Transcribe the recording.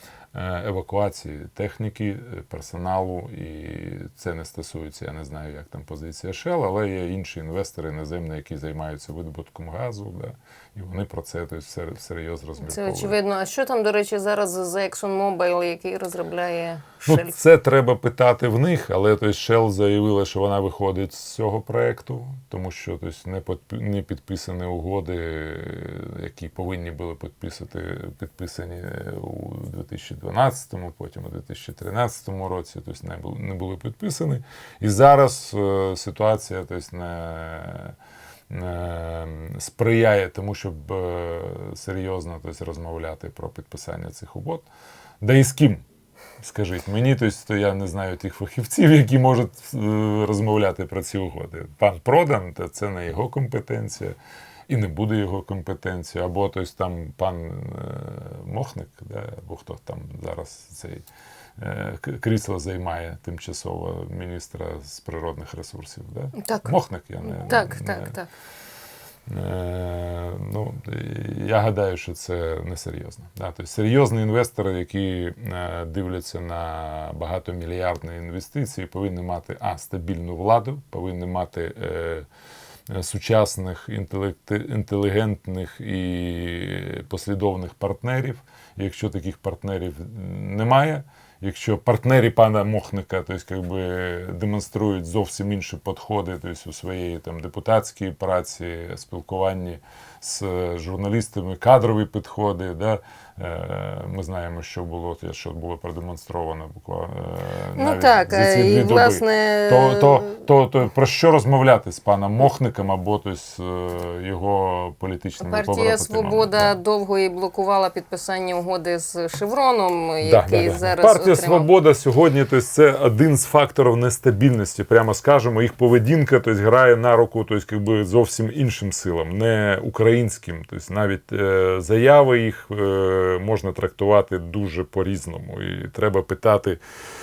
е, евакуації техніки, е, персоналу, і це не стосується, я не знаю, як там позиція Shell, але є інші інвестори іноземні, які займаються видобутком газу, да, і вони про це всер- всерйоз Це очевидно. А що там, до речі, зараз за ExxonMobil, який розробляє Ну, це треба питати в них, але тобто, Shell заявила, що вона виходить з цього проекту, тому що тобто, не, не підписані угоди, які повинні були підписати, підписані е, у 2012-му, потім у 2013 році, тобто не були, не були підписані. І зараз е, ситуація тобто, не сприяє тому, щоб е, серйозно тобто, розмовляти про підписання цих угод. Да і з ким? Скажіть мені, тобто, я не знаю тих фахівців, які можуть е, розмовляти про ці угоди. Пан Продан, то це не його компетенція, і не буде його компетенція. Або тобто, там пан е, Мохник, да, або хто там зараз цей крісло займає тимчасово міністра з природних ресурсів. Да? Так. Мохник, я не Так, не- так, так. Е, Ну, я гадаю, що це несерйозно. Да? Тобто серйозні інвестори, які е, дивляться на багатомільярдні інвестиції, повинні мати а, стабільну владу, повинні мати е, е, сучасних, інтелігентних і послідовних партнерів. Якщо таких партнерів немає, Якщо партнери пана Мохника тобто, як би, демонструють зовсім інші підходи тобто, у своєї там, депутатській праці, спілкуванні з журналістами, кадрові підходи. Да? Е, Ми знаємо, що було, що було продемонстровано буквально е, Ну так, за і, доби. власне, То, то, то, то про що розмовляти з паном Мохником або тобто, е, його політичними Партія? Свобода Да. довго і блокувала підписання угоди з Шевроном, який да, да. зараз Партія отримав. Свобода сьогодні тобто, це один з факторів нестабільності. Прямо скажемо, їх поведінка тобто, грає на руку тобто, якби, зовсім іншим силам, не українським. Тобто, навіть е, заяви їх е, можна трактувати дуже по-різному. І треба питати